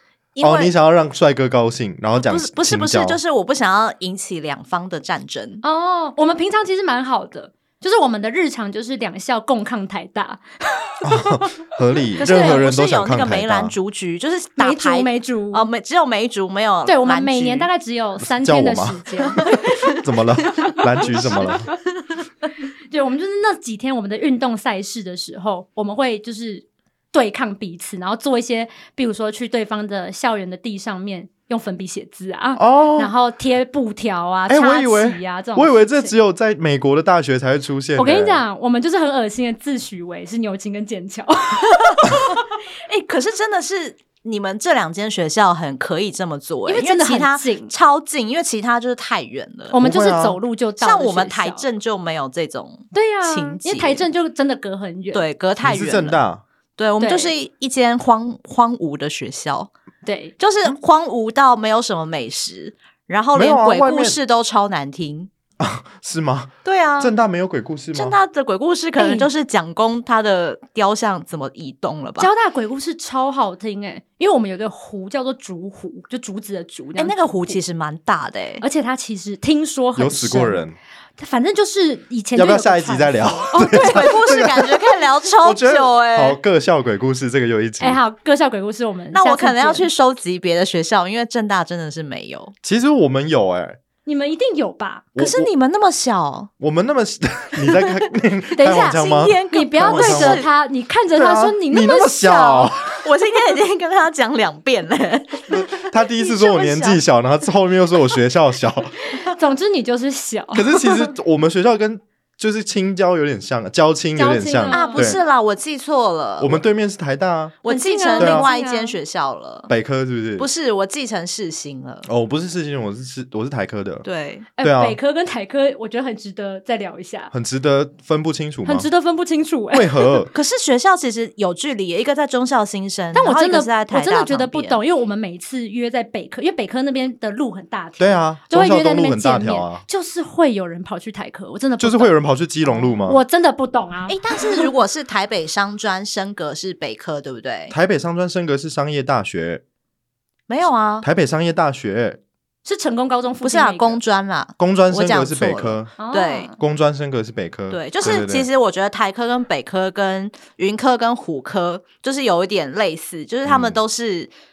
因哦，你为想要让帅哥高兴，然后讲不是不是不青是，椒就是我不想要引起两方的战争。哦，我们平常其实蛮好的，就是我们的日常就是两校共抗台大，合理，可是任何不人都是想有那看个台梅大兰。竹菊，就是打梅竹牌梅竹哦，梅只有梅竹没有对我们兰每年菊大概只有三叫天我的吗时间， 怎么了？ 蓝菊怎么 了？对，我们就是那几天我们的运动赛事的时候，我们会就是对抗彼此，然后做一些，比如说去对方的校园的地上面用粉笔写字啊，然哦，后贴布条啊、哎我插以为旗啊这种。我以为这只。有在美国的大学才会出现。我跟你，讲，我们就是很恶心的自诩为是牛津跟剑桥，哎、可是真的是你们这两间学校很可以这么做、欸，因为因真的其很他近超近，因为其他就是太远了。我们就是不会啊走路就到的学校。像我们台政就没有这种，对呀、情因节为台政就真的隔很远。对，隔太你是远正了。大，对，我们对就是一间荒荒芜的学校，对，就是荒芜到没有什么美食，然后嗯没连有啊鬼外故面事都超难听。是吗？对啊，正大没有鬼故事吗？正大的鬼故事可哎能就是蒋公他的雕像怎么移动了吧？交大鬼故事超好听哎、因为我们有个湖叫做竹湖，就竹子的竹。哎、那个湖其实，实蛮大的哎、而且它其实听说很有死过深人，反正就是以前要就不要有个下一集传 再聊？说对，欸鬼故事感觉可以聊超 我觉得久哎、好各校鬼故事这个有一集哎、。好，各校鬼故事我们那下我次可能要见去，收集别的学校，因为正大真的是没有。其实我们有哎，你们一定有吧？我可是你们那么小，我们那么 你在开你等一开下黄腔吗？你不要我对想着问他，你看着对他啊说你那么小，，我今天已经跟他讲两遍了。 他第一次说我年纪 小，然后后面又说我学校小，总之你就是小。可是其实我们学校跟就是青椒有点像，交青有点交青像啊 啊，不是啦，我记错了。我们对面是台大啊，我继承很近啊另外一间学校了，北科是不是？不是我继承世新了。哦，我不是世新人，我是是我是台科的，对，哎对啊北科跟台科，我觉得很值得再聊一下，很值得分不清楚吗很？值得分不清楚哎、为何可是学校其实有距离，一个在中校新生，但我然后一真个的是在台我大真的觉得旁不边。懂，因为我们每一次约在北科，因为北科那边的路很大条，对，啊， 就中会校约在东那路边很大见面，条啊，就是会有人跑去台科，我真的不就是懂会有人跑去基隆路吗？我真的不懂啊，哎、但是如果是台北商专升格是北科，对不对？台北商专升格是商业大学， 没有啊，台北商业大学是成功高中不附是近那啊，个工专啦。工专升我格是讲错北了科，哦对工专升格是北科，对，就呃对是对其实我觉得台科跟北科跟云科跟虎科就是有一点类似，就是他们嗯都是